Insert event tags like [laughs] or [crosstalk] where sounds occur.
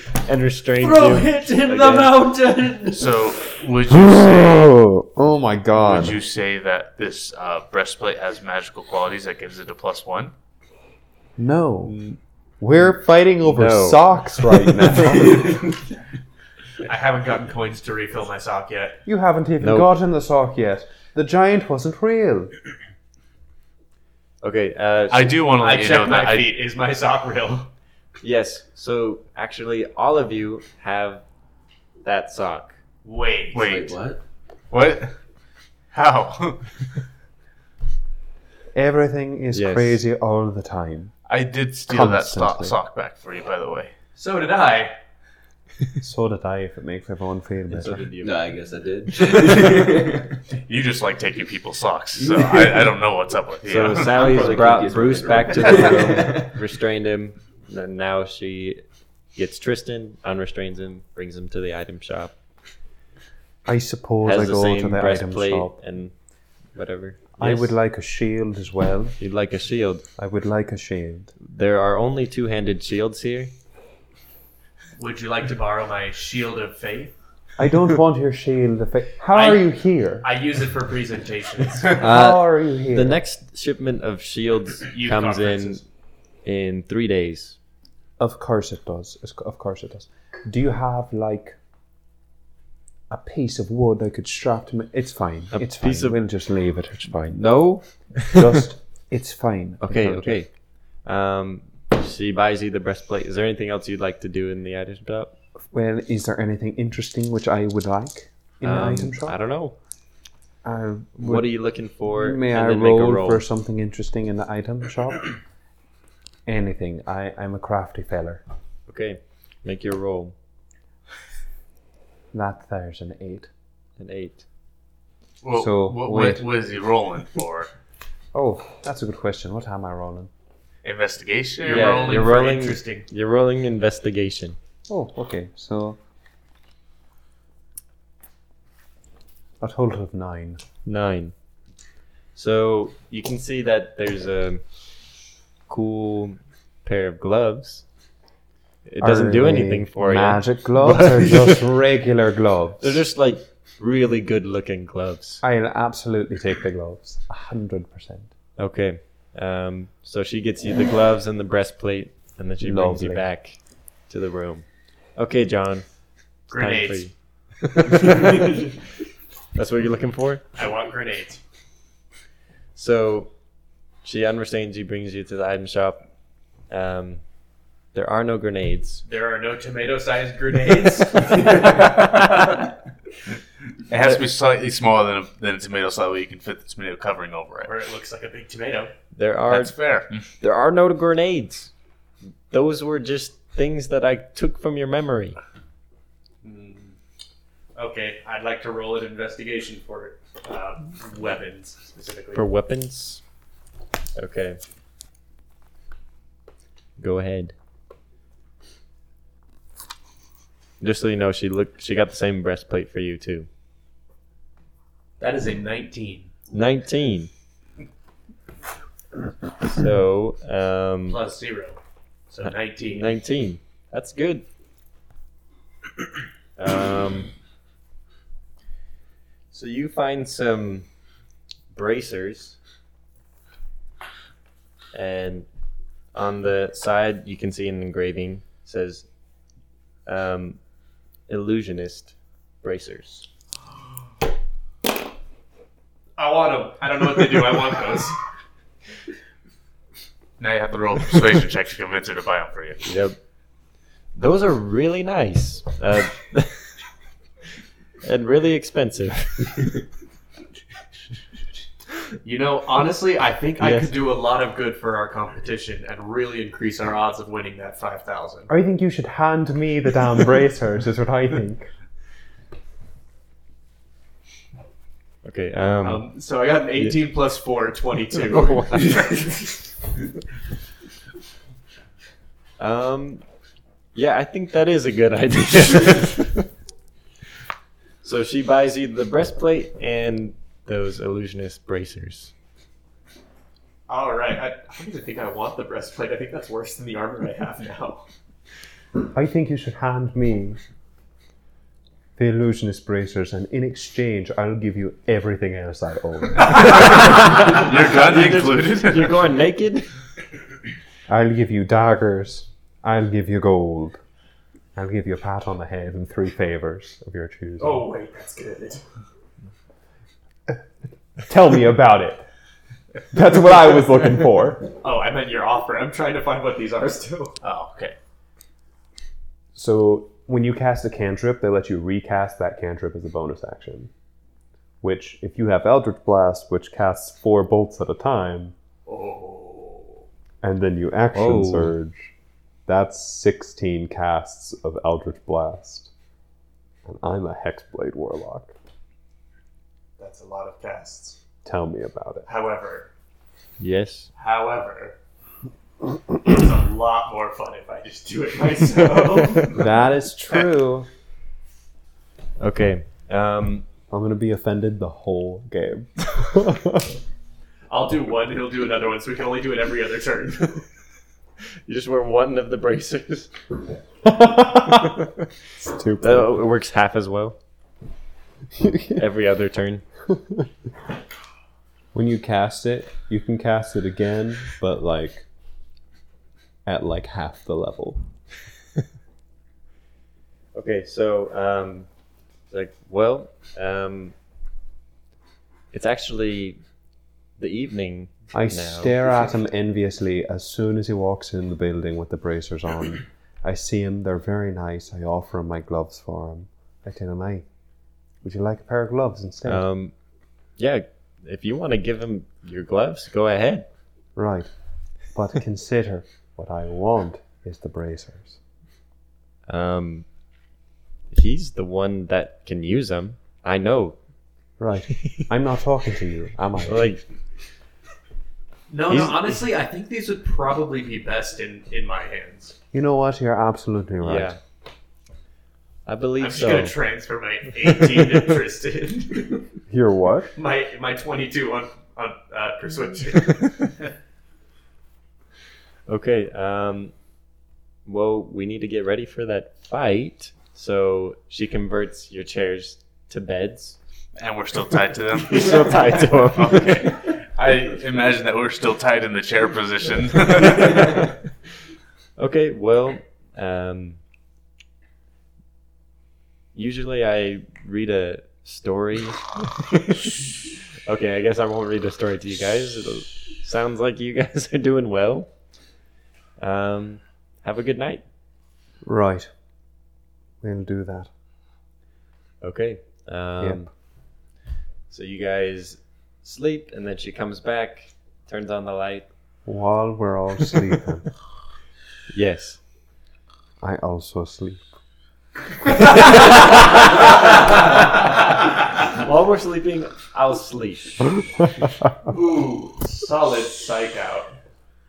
and restrains Throw you. it in the Again. mountain. So Would you say? oh, oh my god. Would you say that this uh, breastplate has magical qualities that gives it a plus one? [laughs] no. We're fighting over No. socks [laughs] right now. I haven't gotten coins to refill my sock yet. you haven't even Nope. gotten the sock yet. The giant wasn't real. Okay. Uh, I do want to I let you know checked that my I, feet. Is my sock real? yes. So actually, all of you have that sock. Wait. wait. what? what? How? [laughs] Everything is Yes. crazy all the time. I did steal that sock, Constantly. sock back for you, by the way. So did I. So did I, if it makes everyone feel better. No, I guess I did. You just like taking people's socks, so I, I don't know what's up with you. [laughs] So Sally's probably brought confused Bruce with back to [laughs] everyone. the room, restrained him. And now she gets Tristan, unrestrains him, brings him to the item shop, I suppose has I the go to same the item breastplate shop. and whatever. I Yes, would like a shield as well. You'd like a shield. I would like a shield. There are only two-handed shields here. Would you like to borrow my shield of faith? I [laughs] don't want your shield. If I- How I- are you here? I use it for [laughs] presentations. How are you here? Uh, The next shipment of shields Youth comes in conferences. in three days. Of course it does. It's- Of course it does. Do you have like a piece of wood I could strap to my? It's fine. A it's piece fine. of- We'll just leave it. It's fine. No. [laughs] Just it's fine. Okay. Because Okay. Um, she buys you the breastplate. Is there anything else you'd like to do in the item shop? if- Well, is there anything interesting which I would like in the Um, item shop? I don't know. Uh, What are you looking for? May and I then roll, make a roll. for something interesting in the item shop? [clears throat] Anything. I, I'm a crafty feller. Okay. Make your roll. That there's an eight. An eight. Well, so, what, wait. what, what is he rolling for? Oh, that's a good question. What am I rolling? Investigation? Yeah, rolling you're for rolling. Interesting. You're rolling investigation. Oh, okay. So a total of nine. Nine. So you can see that there's a cool pair of gloves. It doesn't Are do they anything for you. [laughs] Magic gloves But- are just regular gloves. They're just like really good looking gloves. I'll absolutely take the gloves. A hundred percent. Okay. Um, so she gets you the gloves and the breastplate, and then she brings you Lovely. back to the room. Okay, John. it's time for Grenades. you. [laughs] That's what you're looking for? I want grenades. So she unrestrains you, brings you to the item shop. Um, there are no grenades. [laughs] There are no [laughs] tomato-sized grenades. It has to be slightly smaller than a, than a tomato salad where you can fit the tomato covering over it. Where it looks like a big tomato. There are That's fair. there are no grenades. Those were just things that I took from your memory. Hmm. Okay, I'd like to roll an investigation for uh, weapons specifically. For weapons? Okay. Go ahead. Just so you know, she looked she got the same breastplate for you too. that is a 19 Nineteen. So, um plus zero, so 19. nineteen. That's good. Um so you find some bracers and on the side you can see an engraving It says um, illusionist bracers I want them. I don't know what they do. I want those. Now you have to roll a persuasion check to convince her to buy them for you. yep those are really nice [laughs] uh, and really expensive You know, honestly, I think I Yes. could do a lot of good for our competition and really increase our odds of winning that 5,000. I think you should hand me the damn [laughs] bracers, is what I think. okay um, Um, so I got an 18 plus 4, 22. um yeah i think that is a [laughs] good idea so she buys you the breastplate and those illusionist bracers [laughs] [laughs] All right. I, I don't even think I want the breastplate. I think that's worse than the armor I have now. I think you should hand me the illusionist bracers, and in exchange, I'll give you everything else [laughs] I own. Your gun included. You're going naked? I'll give you daggers. I'll give you gold. I'll give you a pat on the head and three favors of your choosing. Oh wait, that's good. Tell me about it. That's what I was looking for. Oh, I meant your offer. I'm trying to find what these are still. [laughs] oh, okay. So when you cast a cantrip, they let you recast that cantrip as a bonus action. Which, if you have Eldritch Blast, which casts four bolts at a time, Oh, and then you action Whoa. surge, that's 16 casts of Eldritch Blast. And I'm a Hexblade Warlock. That's a lot of casts. Tell me about it. However, Yes. however, it's a lot more fun if I just do it [laughs] myself. That is true. Okay. Um, [laughs] I'm going to be offended the whole game. I'll do one, he'll do another one, so we can only do it every other turn. [laughs] you just wear one of the bracers. Stupid. That it works half as [laughs] well. Every other turn. when you cast it, you can cast it again, but like at like half the level. Okay, so um, it's like, well, um, it's actually the evening. I now. stare at him enviously as soon as he walks in the building with the bracers on. I see him, they're very nice. I offer him my gloves for him. I tell him, hey, would you like a pair of gloves instead? Um, yeah, if you want to give him your gloves, go ahead. right. [laughs] But consider what I want is the bracers. Um, he's the one that can use them. I know. Right. I'm not talking to you, am I? [laughs] Like, No, He's- no, honestly, I think these would probably be best in, in my hands. You know what? You're absolutely right. yeah. I I'm believe just so. gonna transfer my [laughs] 18 to Tristan. You're what? [laughs] my my 22 on on uh, persuasion. [laughs] okay. Um, well, we need to get ready for that fight. So she converts your chairs to beds. And we're still tied to them. You're still tied to him. [laughs] [laughs] [laughs] Okay. I imagine that we're still tied in the chair [laughs] position. [laughs] Okay, well, um, usually I read a story. okay, I guess I won't read a story to you guys. It sounds like you guys are doing well. Um, have a good night. Right. We'll do that. Okay. Um, So you guys sleep, and then she comes back, turns on the light. While we're [laughs] all sleeping, Yes. I [laughs] also sleep. While we're sleeping, I'll sleep. Ooh, solid psych out.